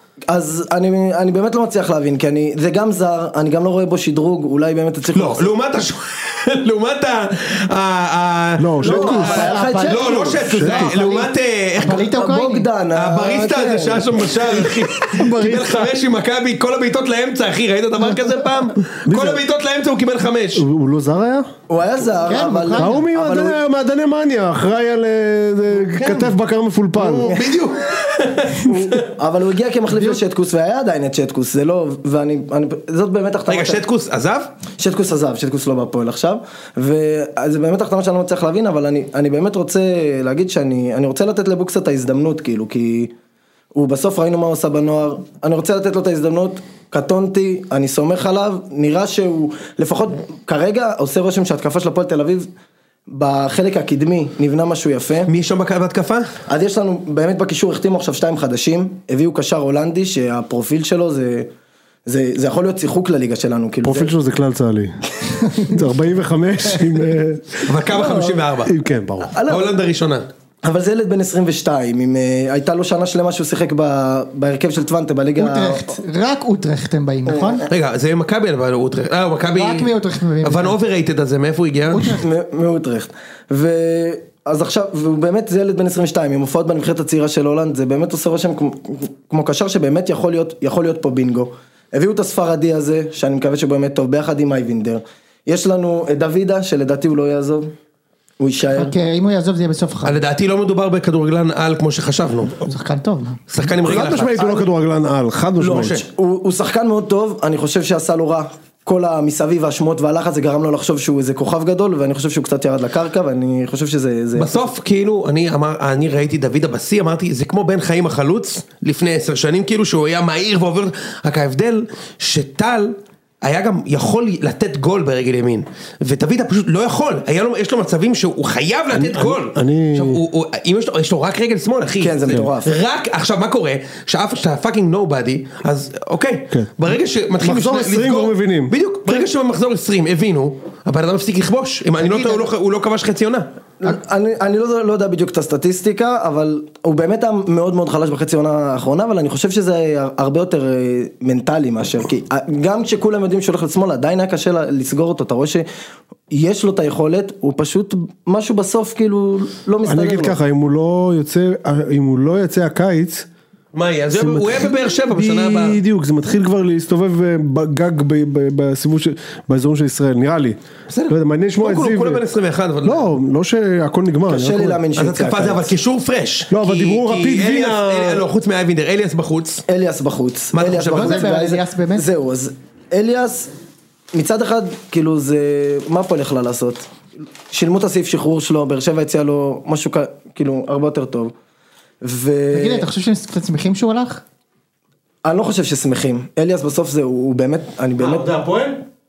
אז אני, אני באמת לא מצליח להבין, כי אני, זה גם זר, אני גם לא רואה בו שדרוג, אולי באמת תצליחו... לא, לעומת השוער, לעומת ה... ה- ה- לא, שטקוס. היה לך את אבל- לא, לא שטקוס, שטקוס. לעומת אה, איך בליטה אוקראיני. בוגדן, ה- הבריסטה כן. הזה שהיה שם בשער, אחי, קיבל חמש עם מכבי, כל הבעיטות לאמצע, אחי, ראית דבר כזה פעם? כל הבעיטות לאמצע הוא קיבל חמש. הוא הוא לא זר היה? הוא היה זר, כן, אבל... אוקראיני. ההוא לא, אבל הוא- ממדעני- מעדני מניה, אחראי על אה, זה, כתף בקר מפולפל. בדיוק. אבל הוא הגיע כמחליף לשטקוס, והיה עדיין את שטקוס, זה לא... ואני... אני- זאת באמת החתמה... רגע, ש- שטקוס עזב? שטקוס עזב, שטקוס לא בהפועל עכשיו, וזה באמת החתמה שאני לא מצליח להבין, אבל אני, אני באמת רוצה להגיד שאני אני רוצה לתת לבוקס את ההזדמנות, כאילו, כי הוא בסוף ראינו מה הוא עשה בנוער, אני רוצה לתת לו את ההזדמנות, קטונתי, אני סומך עליו, נראה שהוא לפחות כרגע עושה רושם שההתקפה של הפועל תל אביב, בחלק הקדמי נבנה משהו יפה. מי שם בקו התקפה? אז יש לנו, באמת בקישור החתימו עכשיו שתיים חדשים, הביאו קשר הולנדי שהפרופיל שלו זה, זה, זה יכול להיות שיחוק לליגה שלנו, כאילו, זה, פרופיל שלו זה כלל צה"לי. זה 45 עם... אה, אבל קו ה-54. עם- כן, ברור. לא. ההולנד הראשונה. אבל זה ילד בן 22, עם, אה, הייתה לו שנה שלמה שהוא שיחק ב, בהרכב של טוונטה בליגה... אוטרחט, אה, רק אוטרחט הם באים, נכון? רגע, זה מכבי אבל אוטרחט. אה, מכבי... רק מאוטרחט מביאים. אבל אובררייטד הזה, מאיפה הוא הגיע? מ- מאוטרחט. ו... אז עכשיו, והוא באמת זה ילד בן 22, עם הופעות בנבחרת הצעירה של הולנד, זה באמת עושה רושם כמו- כמו קשר שבאמת יכול להיות, יכול להיות פה בינגו. הביאו את הספרדי הזה, שאני מקווה שהוא באמת טוב, ביחד עם אייבינדר. יש לנו את דוידה, שלדעתי הוא לא יעזוב, הוא יישאר. אוקיי, אם הוא יעזוב זה יהיה בסוף החג. אבל לדעתי לא מדובר בכדורגלן על כמו שחשבנו. הוא שחקן טוב. שחקן עם חד רגל אחת. משמעית הוא לא כדורגלן על, חד משמעית. משה. לא, הוא, הוא שחקן מאוד טוב, אני חושב שעשה לו רע. כל המסביב והשמועות והלחץ זה גרם לו לחשוב שהוא איזה כוכב גדול ואני חושב שהוא קצת ירד לקרקע ואני חושב שזה זה... בסוף כאילו אני אמר אני ראיתי דוד הבסי אמרתי זה כמו בן חיים החלוץ לפני עשר שנים כאילו שהוא היה מהיר ועובר רק ההבדל שטל היה גם יכול לתת גול ברגל ימין ודוידה פשוט לא יכול היה לו יש לו מצבים שהוא חייב לתת גול אני- עכשיו, הוא, הוא, אם יש לו, יש לו רק רגל שמאל אחי כן, זה מטורף. רק עכשיו מה קורה שאף שאתה פאקינג נובדי אז אוקיי כן. ברגע שמתחילים מחזור לשני- 20 לסגור- כבר מבינים. כן. בדיוק ברגע שבמחזור 20 הבינו הבן אדם הפסיק לכבוש אם אני לא טועה הוא לא- הוא לא כבש חצי עונה. אני, אני לא, לא יודע בדיוק את הסטטיסטיקה, אבל הוא באמת היה מאוד מאוד חלש בחצי העונה האחרונה, אבל אני חושב שזה הרבה יותר אה, מנטלי מאשר, כי אה, גם כשכולם יודעים שהוא הולך לשמאל, עדיין היה קשה לה- לסגור אותו, אתה רואה שיש לו את היכולת, הוא פשוט, משהו בסוף כאילו לא מסתדר לו. אני אגיד ככה, אם הוא לא יוצא, אם הוא לא יצא הקיץ, מה יהיה? אז זה הוא יהיה מתחיל- בבאר שבע בשנה הבאה. בדיוק, זה מתחיל כבר להסתובב אה, בגג ב- ב- בסיבוב של, באזורים של ישראל, נראה לי. לא יודע, מעניין לשמוע את כולם- זיו. כולם בן 21, אבל... לא, לא שהכל נגמר. אני קשה רק לי אומר. להאמין אז שהוא יצא התקפה זה אבל הקיץ. קישור פרש. לא, אבל כי- דיברו כי רפיד אליאס- וינה- אל- לא, חוץ מאייבינדר, אליאס בחוץ. אליאס בחוץ. מה אתה אליאס חושב? בחוץ, לא יודע, ואז- אליאס באמת? זהו, אז אליאס, מצד אחד, כאילו זה, מה פה יכלה לעשות? שילמו את הסעיף שחרור שלו, באר שבע הציע לו משהו כ- כאילו הרבה יותר טוב. ו... תגיד לי, אתה חושב שהם קצת שמחים שהוא הלך? אני לא חושב ששמחים, אליאס בסוף זה, הוא הוא באמת, אני באמת, הפועל?